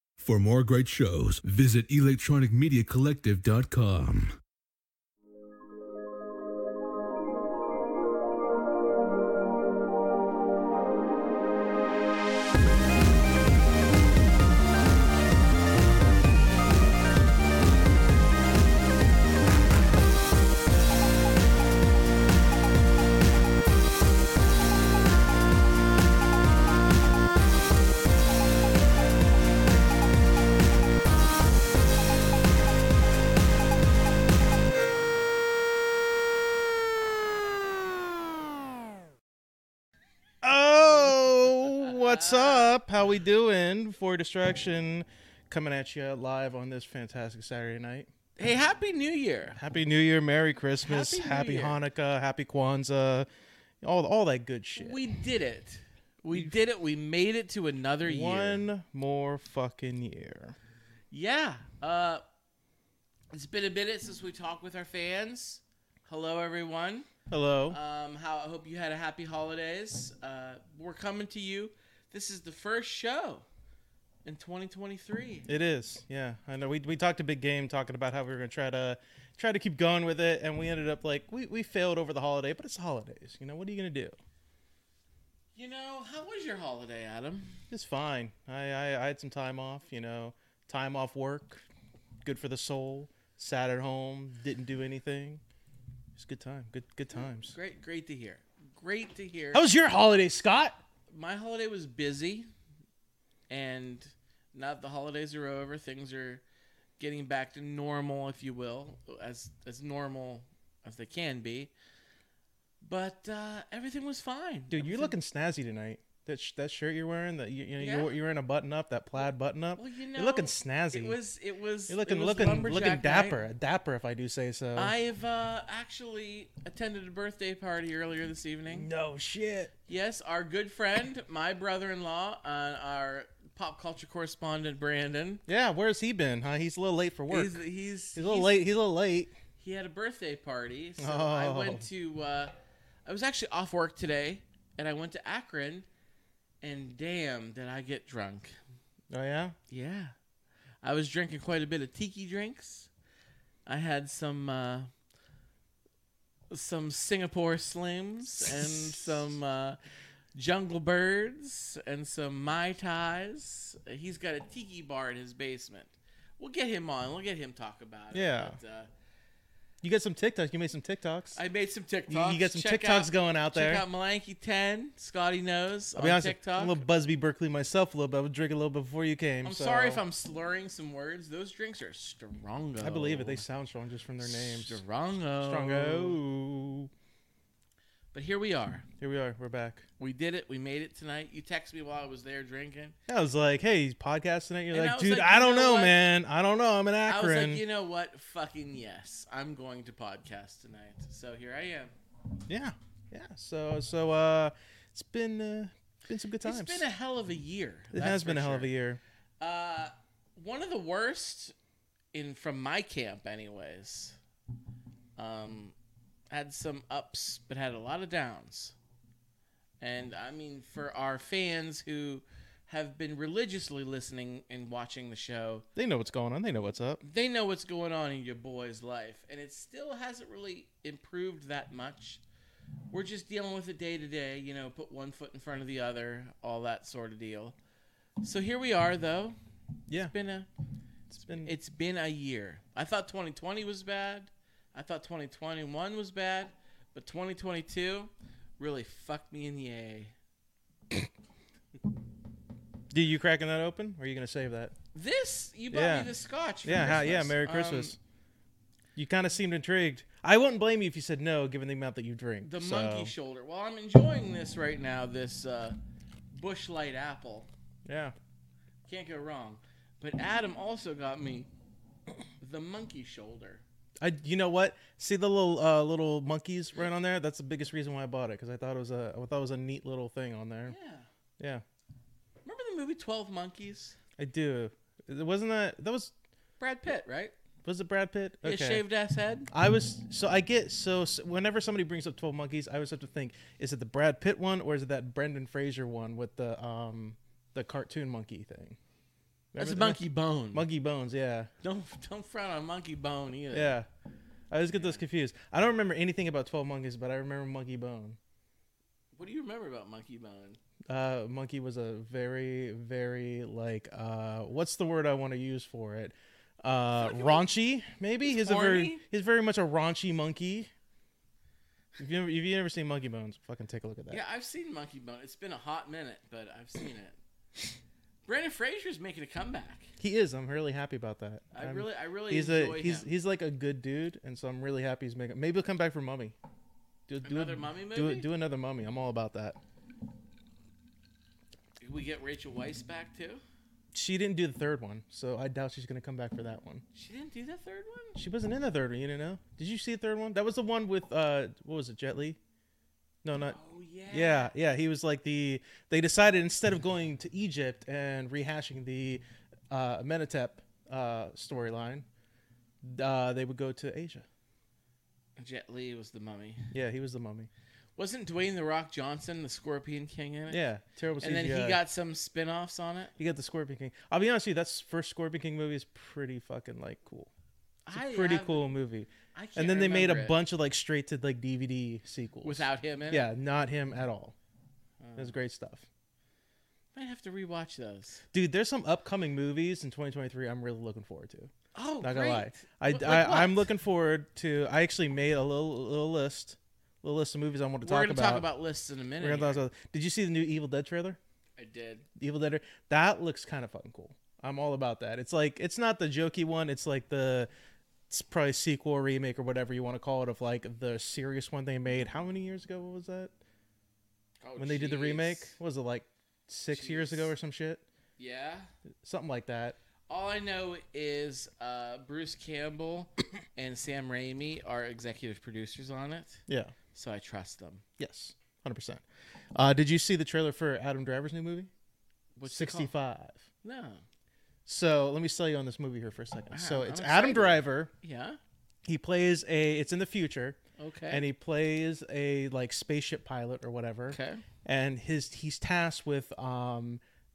For more great shows, visit electronicmediacollective.com. Oh, what's up? How we doing? For distraction, coming at you live on this fantastic Saturday night. Hey, Happy New Year. Happy New Year, Merry Christmas, Happy Happy, New Hanukkah, Happy Kwanzaa, all all that good shit. We did it. We did it. We made it to another year. One more fucking year. Yeah. Uh, it's been a minute since we talked with our fans. Hello, everyone. Hello. Um, how I hope you had a happy holidays. Uh, we're coming to you. This is the first show in 2023. It is, yeah. I know we, we talked a big game talking about how we were gonna try to try to keep going with it, and we ended up like we, we failed over the holiday, but it's the holidays. You know what are you gonna do? You know, how was your holiday, Adam? It's fine. I, I I had some time off. You know, time off work, good for the soul. Sat at home, didn't do anything. It's good time. Good good times. Great, great to hear. Great to hear. How was your holiday, Scott? my holiday was busy and now that the holidays are over things are getting back to normal if you will as as normal as they can be but uh everything was fine Dude, you're looking Everything- snazzy tonight. That sh- that shirt you're wearing, that you, you know Yeah. you're, you're in a button up, that plaid button up. well you know you're looking snazzy. it was it was you're looking it was looking looking lumberjack dapper, night. dapper if I do say so. i've uh actually attended a birthday party earlier this evening no shit. yes our good friend my brother-in-law and our pop culture correspondent brandon Yeah, where's he been? Huh? He's a little late for work. he's He's, he's a little late. He's a little late. he had a birthday party, so I went to. Uh, I was actually off work today, and I went to Akron, and damn, did I get drunk! Oh yeah. Yeah, I was drinking quite a bit of tiki drinks. I had some uh, some Singapore Slims and some uh, Jungle Birds and some mai tais. He's got a tiki bar in his basement. We'll get him on. We'll get him talk about it. Yeah. But, uh, You got some TikToks. You made some TikToks. I made some You, TikToks. you got some Check TikToks out- going out there. Check out Malanky Ten, Scotty Knows I'll on be honest, TikTok. I'm a little Busby Berkeley myself a little bit. I was drinking a little bit before you came. I'm so- sorry if I'm slurring some words. Those drinks are strongo. I believe it. They sound strong just from their names. Strongo. Strongo. But here we are. Here we are. We're back. We did it. We made it tonight. You texted me while I was there drinking. I was like, hey, he's podcasting it. You're And I like, was dude, like, I you don't know know, what? man. I don't know. I'm in I Akron. was like, you know what? Fucking yes. I'm going to podcast tonight. So here I am. yeah. Yeah. So, so, uh, it's been, uh, been some good times. It's been a hell of a year. it has been a hell of a year. Uh, one of the worst in from my camp, anyways. Um, had some ups, but had a lot of downs. And I mean, for our fans who have been religiously listening and watching the show, They know what's going on. They know what's up. they know what's going on in your boy's life, and it still hasn't really improved that much. We're just dealing with it day to day, you know, put one foot in front of the other, all that sort of deal. So here we are, though. Yeah. It's been a It's been, it's been a year. I thought 2020 was bad. I thought 2021 was bad, but 2022 really fucked me in the a. do you cracking that open? Or are you going to save that? This you bought Yeah. me the scotch. For Yeah, ha- Christmas. yeah. Merry Um, Christmas. you kind of seemed intrigued. I wouldn't blame you if you said no, given the amount that you drink. Um, the so- monkey shoulder. Well, I'm enjoying this right now. This uh, bush light apple yeah, can't go wrong. But Adam also got me the monkey shoulder. I. You know what? See the little uh, little monkeys right on there. That's the biggest reason why I bought it because I thought it was a I thought it was a neat little thing on Yeah. there. Yeah, Remember the movie Twelve Monkeys? I do. It- Wasn't that that was Brad Pitt, right? Was it Brad Pitt? His shaved ass head. I was so I get so, so whenever somebody brings up Twelve Monkeys, I always have to think: is it the Brad Pitt one or is it that Brendan Fraser one with the um the cartoon monkey thing? Remember That's a that? monkey bone. Monkey Bones, yeah, Don't don't frown on monkey bone either. yeah. I always get those confused. I don't remember anything about Twelve Monkeys, but I remember Monkey Bone. What do you remember about monkey bone? Uh, monkey was a very, very like uh, what's the word I want to use for it? Uh, raunchy, maybe. He's, a very, horny? he's very much a raunchy monkey. If you ever, if you ever seen Monkey Bones, fucking take a look at that. Yeah, I've seen monkey bone. It's been a hot minute, but I've seen it. Brandon Fraser's making a comeback. He is. I'm really happy about that. I I'm- really, I really He's a enjoy him. he's he's like a good dude, and so I'm really happy he's making. Maybe he'll come back for Mummy. Do, do Another a, Mummy Do, a- movie? do another Mummy. I'm all about that. Did we get Rachel Weisz back too. She didn't do the third one, so I doubt she's gonna come back for that one. She didn't do the third one. She wasn't in the third one. You didn't know? Did you see the third one? That was the one with uh, what was it, Jet Li? No, not. Oh yeah. Yeah, yeah. He was like the. They decided instead of going to Egypt and rehashing the uh, Amenhotep uh, storyline, uh, they would go to Asia. Jet Li was the mummy. Yeah, he was the mummy. Wasn't Wasn't Dwayne the Rock Johnson the Scorpion King in it? Yeah, uh, terrible. And then he CGI. got some spin-offs on it. He got the Scorpion King. I'll be honest with you, that first Scorpion King movie is pretty fucking like cool. It's a I pretty haven't- cool movie. I can't And then they made a remember it bunch of like straight to like DVD sequels. without him Hmm. in it. Yeah, not him at all. That's great stuff. Might have to rewatch those. Dude, there's some upcoming movies in 2023 I'm really looking forward to. Oh, Not great. gonna lie. I, What- like what? I, am looking forward to I actually made a little little list. Little list of movies I want to We're talk gonna about. talk about lists in a minute. We're gonna here. talk about Did you see the new Evil Dead trailer? I did. Evil Dead. That looks kind of fucking cool. I'm all about that. It's like it's not the jokey one. It's like the it's probably sequel or remake or whatever you want to call it of like the serious one they made. How many years ago was that? Oh, When they did the jeez. remake, was it like six years ago Jeez. or some shit? Yeah. Something like that. All I know is uh, Bruce Campbell and Sam Raimi are executive producers on it, Yeah. so I trust them. Yes. Hundred percent. Uh, did you see the trailer for Adam Driver's new movie? What's it called? Sixty-five. No. So let me sell you on this movie here for a second. so I'm it's Adam excited. Driver. Yeah. He plays a. It's in the future. Okay. and he plays a like spaceship pilot or whatever okay. and his he's tasked with um